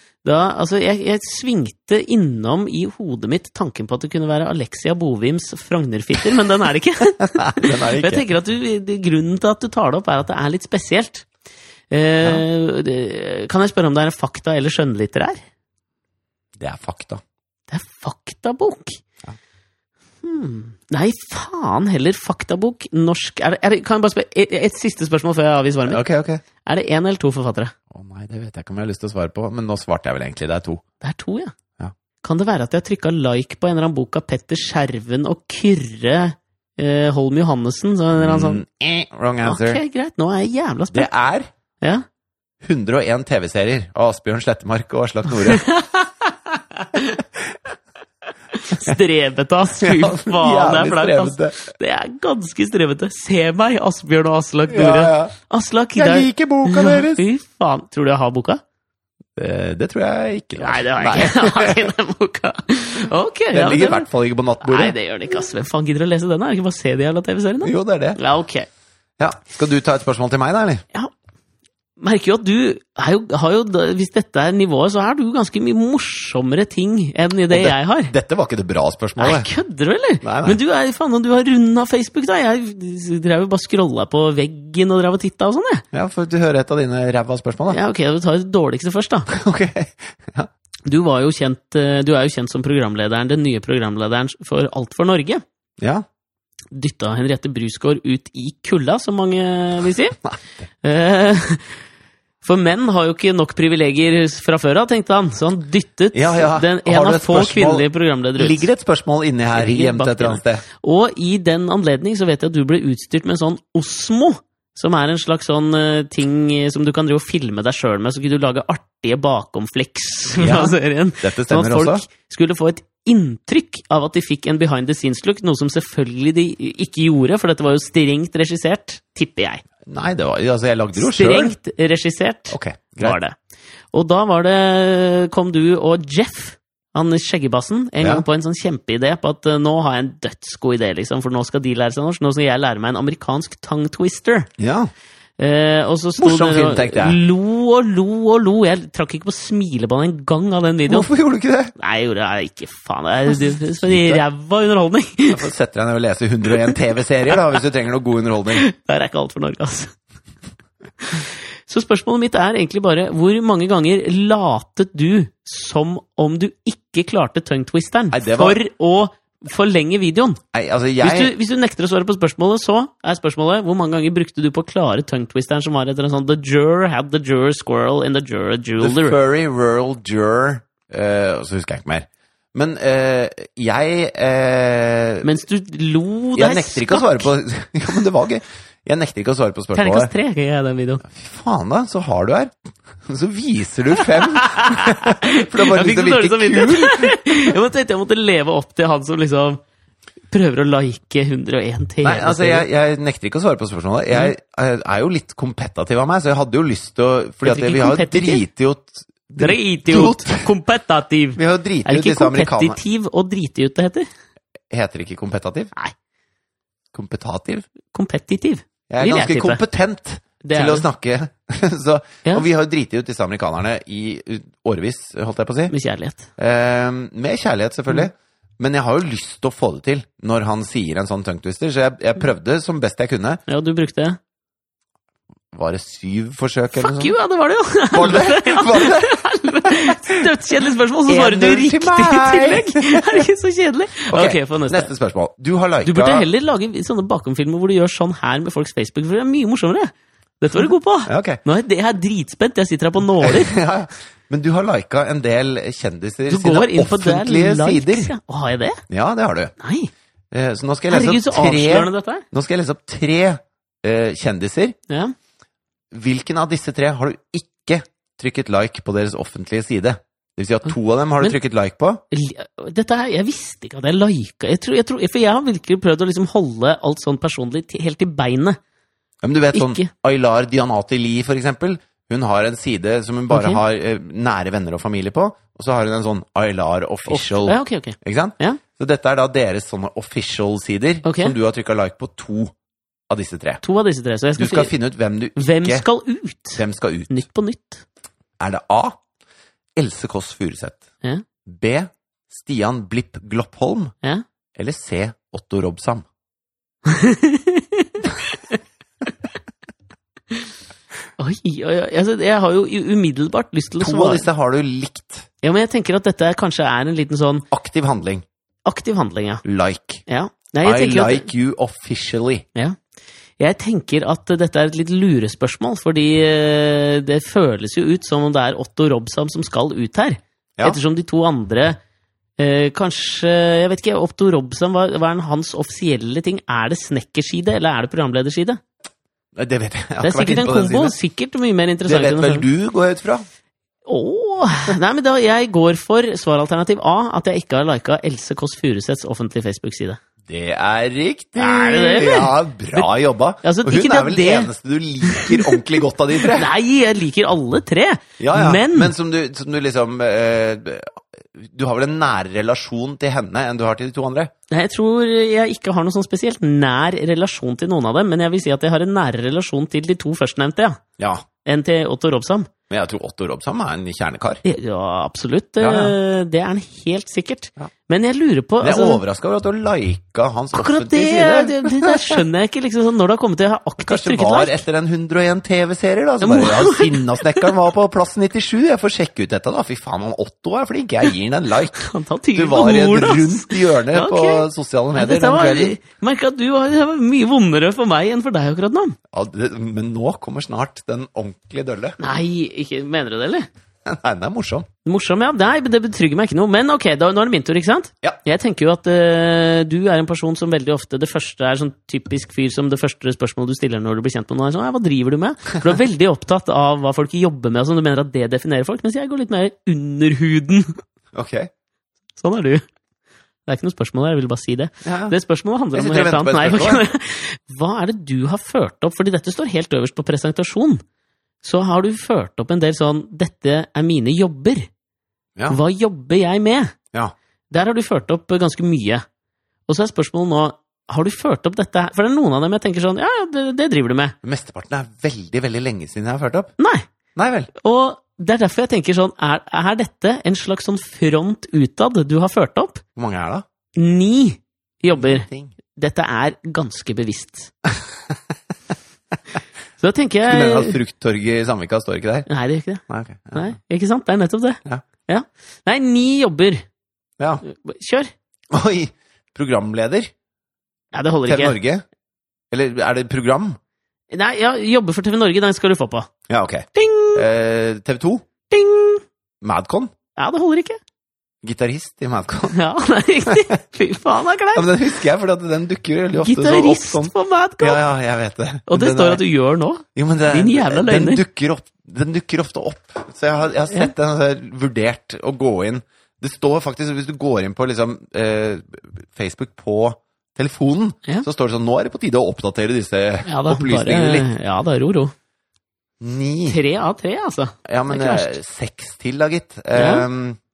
Da, altså, jeg, jeg svingte innom i hodet mitt tanken på at det kunne være Alexia Bovims Frognerfitter, men den er det ikke. Den er det Jeg ikke. tenker at du, det- Grunnen til at du tar det opp, er at det er litt spesielt. Eh, det- Kan jeg spørre om det er en fakta- eller skjønnlitterær? Det er fakta. Det er faktabok. Hmm. Nei, faen heller. Faktabok, norsk er det, er det, Kan jeg bare spørre et, et siste spørsmål før jeg avgir svaret mitt? Ok, ok. Er det én eller to forfattere? Å nei, det vet jeg ikke om jeg har lyst til å svare på, men nå svarte jeg vel egentlig. Det er to. Det er to, ja. Ja. Kan det være at jeg har trykka like på en eller annen bok av Petter Skjerven og Kyrre eh, Holm Johannessen? Så en eller annen sånn Mm, eh, wrong answer. Ok, greit, nå er jeg jævla Det spent. er Ja. 101 TV-serier av Asbjørn Slettemark og Aslak Nore. Strebete, ass! Fy Ja, faen, det er jævlig flaut, ass. strevete. Det er ganske strevete. Se meg, Asbjørn og Aslak Ja, Nore. ja. Aslak, Jeg der- liker boka deres! Fy faen. Tror du jeg har boka? Eh, Det tror jeg ikke. Nei, det har jeg ikke. Nei, den boka. Ok, Den ja, ligger i det- hvert fall ikke på Nei, nattbordet. det gjør den ikke, ass. Hvem faen gidder å lese den? da? Er det ikke bare å se de jævla TV-seriene? Jo, det er det. Ja, ok. Ja. Skal du ta et spørsmål til meg, da, eller? Ja. Merker jo at du er jo, har jo da- Hvis dette er nivået, så er du ganske mye morsommere ting enn i det, det- jeg har. Dette var ikke det bra Nei, spørsmålet. kødder du, eller? Nei, nei. Men du er faen, og du har runda Facebook, da. Jeg drev jo bare scrolla på veggen og drev og titta og sånn, jeg. Ja, får du høre et av dine ræva spørsmål, da. Ja, ok, vi tar det dårligste først, da. Ok. Du, var jo kjent, eh, du er jo kjent som programlederen, den nye programlederen for Alt for Norge. Ja. dytta Henriette Brusgaard ut i kulda, som mange vil si. Eh, For menn har jo ikke nok privilegier fra før av, tenkte han, så han dyttet Ja, ja. den en Har du av et få spørsmål? kvinnelige programledere ut. Ligger det et spørsmål inni her, Ligger gjemt bak et eller annet sted? Og i den anledning så vet jeg at du ble utstyrt med en sånn Osmo. Som er en slags sånn eh, ting som du kan drive og filme deg sjøl med, så kunne du lage artige bakomflex fra Ja. serien. Dette Sånn at stemmer folk også. skulle få et inntrykk av at de fikk en behind the scenes-look, noe som selvfølgelig de ikke gjorde, for dette var jo strengt regissert, tipper jeg. Nei, det var, altså, jeg lagde det jo sjøl. Strengt regissert Ok, var greit. det. Og da var det, kom du og Jeff, han skjeggebassen, en Ja. gang på en sånn kjempeidé på at eh, nå har jeg en dødsgod idé, liksom, for nå skal de lære seg norsk, nå skal jeg lære meg en amerikansk tongue twister. Ja. Eh, og så sto Morsom dere film, og tenkte jeg. Lo og lo og lo. Jeg trakk ikke på smilebåndet en gang av den videoen. Hvorfor gjorde du ikke det? Nei, jeg gjorde det ikke faen. Det er- det er for en ræva underholdning. Derfor setter jeg ned og leser 101 TV-serier, da, hvis du trenger noe god underholdning. Det er ikke alt for Norge, altså. Så spørsmålet mitt er egentlig bare hvor mange ganger latet du som om du ikke klarte tongue-twisteren Nei, det var- for å Forlenge videoen. Nei, altså Hvis jeg du, hvis du nekter å svare på spørsmålet, så er spørsmålet hvor mange ganger brukte du på å klare tongue-twisteren som var etter en sånn The juror had the juror squirrel in the juror The jeweler. Furry Rural Juror eh, Og så husker jeg ikke mer. Men eh, jeg eh, Mens du lo deg Jeg nekter ikke å svare på Ja, men det var gøy. Jeg nekter ikke å svare på Terningkast spørsmålet. tre ga jeg den videoen. Fy faen, da. Så har du her. Så viser du fem. For du har bare Jeg lyst fikk til å så dårlig virke kul. samvittighet. Jeg bare tenkte jeg måtte leve opp til han som liksom prøver å like 101 TV. Nei, altså jeg, jeg nekter ikke å svare på spørsmålet. Jeg Mhm. jeg er jo litt kompetativ av meg, så jeg hadde jo lyst til å Fordi Jeg at tenker vi har kompetitiv. driti ut Drit ut! Kompetativ! Vi har jo Er driti det ut ikke disse amerikanerne kompetitiv og drite ut det heter? Heter det ikke kompetativ? Nei. Kompetativ? Kompetitiv. Jeg er Vil jeg ganske tippe. kompetent Det til er å det. snakke. så, Ja. Og vi har jo driti ut disse amerikanerne i årevis, holdt jeg på å si. Med kjærlighet. Eh, med kjærlighet, Mm. selvfølgelig. Men jeg har jo lyst til å få det til når han sier en sånn tongue twister, så jeg, jeg prøvde som best jeg kunne. Ja, du brukte det. Var det syv forsøk eller noe Fuck you, ja, det var det jo! sånt? sånn? Var det? Var det? Dødskjedelig spørsmål, så svarer du 1-0 til riktig i meg! tillegg! Er det ikke så kjedelig? Ok, Ok, få neste. Neste spørsmål. Du har Du burde lika heller lage sånne bakomfilmer hvor du gjør sånn her med folks Facebook, for det er mye morsommere. Dette var du god på. Ja, ok. Nå er det- jeg er dritspent, jeg sitter her på nåler. ja, men du har lika en del kjendiser Du sine går inn på der offentlige sider. Ja. Å, Har jeg det? Ja, det har du. Nei. Eh, Så nå skal jeg Herregud, lese så opp tre, avslørende dette er. nå skal jeg lese opp tre eh, kjendiser. Ja. Hvilken av disse tre har du ikke trykket like på deres offentlige side? Det vil si at to av dem har du Men- trykket like på. Li- Dette her, Jeg visste ikke at jeg lika jeg tror, jeg tror, For jeg har virkelig prøvd å liksom holde alt sånn personlig til, helt til beinet. Ja, Men du vet sånn Ikke. Aylar Dianati Lee, for eksempel. Hun har en side som hun bare Ok. har eh, nære venner og familie på, og så har hun en sånn Aylar Official. Ja, ok, ok. Ikke sant? Ja. Så dette er da deres sånne official-sider, Ok. som du har trykka like på to av disse tre. To av disse tre. Så jeg Du skal, skal fi- finne ut hvem du ikke Hvem skal ut? hvem skal ut. Nytt på nytt. Er det A. Else Kåss Furuseth. Ja. B. Stian Blipp Gloppholm. Ja. Eller C. Otto Robsam. Oi, oi, oi. Altså, jeg har jo u- umiddelbart lyst til å To av svare. disse har du likt. Ja, men jeg tenker at dette kanskje er en liten sånn Aktiv handling. aktiv handling, ja. Like. ja. Nei, jeg I tenker at- like you officially. Ja. Jeg tenker at dette er et litt lurespørsmål, fordi eh, det føles jo ut som om det er Otto Robsam som skal ut her. Ja. Ettersom de to andre eh, kanskje Jeg vet ikke, Otto Robsam, hva, hva er hans offisielle ting? Er det snekkerside, eller er det programlederside? Nei, Det vet jeg. jeg har Det er ikke vært sikkert inne en på den kombo. siden. Sikkert mye mer Det interessant. vet enn å vel følge- du, går jeg ut fra. Åh, nei, men da, jeg går for svaralternativ A, at jeg ikke har lika Else Kåss Furuseths offentlige Facebook-side. Det er riktig! Er det det, eller? Ja, bra jobba. Altså, og ikke hun det er at vel det- eneste du liker ordentlig godt av de tre. Nei, jeg liker alle tre! Ja, ja. Men, Men, som, du, som du liksom eh, Du har vel en nære relasjon til henne enn du har til de to andre? Nei, jeg tror jeg ikke har noen sånn spesielt nær relasjon til noen av dem, men jeg vil si at jeg har en nærere relasjon til de to førstnevnte, ja. Ja. Enn til Otto Robsam. Men jeg tror Otto Robsam er en kjernekar. Ja, absolutt. Ja, eh, Det er han helt sikkert. Ja. Men jeg lurer på Men jeg er altså, overraska over at du lika hans Akkurat det, offentlige side. det, det der skjønner jeg ikke, liksom, sånn, når det har kommet til å ha aktivt Kanskje det trykket var like. etter en 101 TV-serier, da. Så Ja, må- bare, ja, Sinnasnekkeren var på plass 97. Jeg får sjekke ut dette, da. Fy faen, han Otto er flink. Jeg gir han en like. Han tar Du tydelig var i et ord, ass. rundt hjørne Ja, ok. på sosiale Ja, medier Dette den var, kvelden. jeg merker at du var, det var mye vondere for meg enn for deg akkurat nå. Ja, det, men nå kommer snart den ordentlige dølle. Nei, ikke, mener du det, eller? Nei, den er morsom. Morsom, ja. Nei, men det betrygger meg ikke noe. Men ok, da, nå er det min tur, ikke sant? Ja. Jeg tenker jo at eh, du er en person som veldig ofte Det første er sånn typisk fyr som det første spørsmålet du stiller når du blir kjent med noen, er sånn «Nei, Hva driver du med? For du er veldig opptatt av hva folk jobber med, og sånn. Du mener at det definerer folk. Mens jeg går litt mer under huden. Ok. Sånn er du. Det er ikke noe spørsmål her, jeg ville bare si det. Ja. Det spørsmålet handler Jeg om noe sitter helt og annet. Nei, venter på et jeg får ikke- hva er det du har ført opp? Fordi dette står helt øverst på presentasjon. Så har du ført opp en del sånn 'Dette er mine jobber'. Ja. Hva jobber jeg med? ja. Der har du ført opp ganske mye. Og så er spørsmålet nå har du ført opp dette her? For det er noen av dem jeg tenker sånn Ja, ja, det, det driver du med. Mesteparten er veldig, veldig lenge siden jeg har ført opp. Nei. Nei vel. Og det er derfor jeg tenker sånn Er, er dette en slags sånn front utad du har ført opp? Hvor mange er det? da? Ni jobber. Ting. Dette er ganske bevisst. Så da tenker Du mener at jeg Frukttorget i Sandvika står ikke der? Nei, det gjør ikke det. Nei, ok. altså- Ja. Nei, ikke sant? Det er nettopp det. Ja. Nei, ni jobber. Ja. Kjør. Oi! Programleder Nei, det holder TV ikke. Norge? Eller er det program? Nei, ja, jobber for TV Norge, den skal du få på. Ja, ok. Ding, Eh, TV 2? ding! Madcon? Ja, det holder ikke. Gitarist i Madcon? Ja, det er riktig. Fy faen, Ja, det er kleint. men Den husker jeg, for den dukker jo veldig ofte så opp Gitarist sånn. på Madcon! Ja, ja, jeg vet det. Og det Den står er- at du gjør nå. jo, men det, Din jævla løgner. Den dukker, opp, den dukker ofte opp. Så jeg har, jeg har sett den, og så har jeg vurdert å gå inn. Det står faktisk, hvis du går inn på liksom, eh, Facebook på telefonen, Ja. så står det sånn Nå er det på tide å oppdatere disse Ja da, opplysningene litt. bare- ja da, ro, ro. Ni Tre av tre, altså. Ja, men Det er ikke eh, seks til, da, gitt. Ja. Ehm,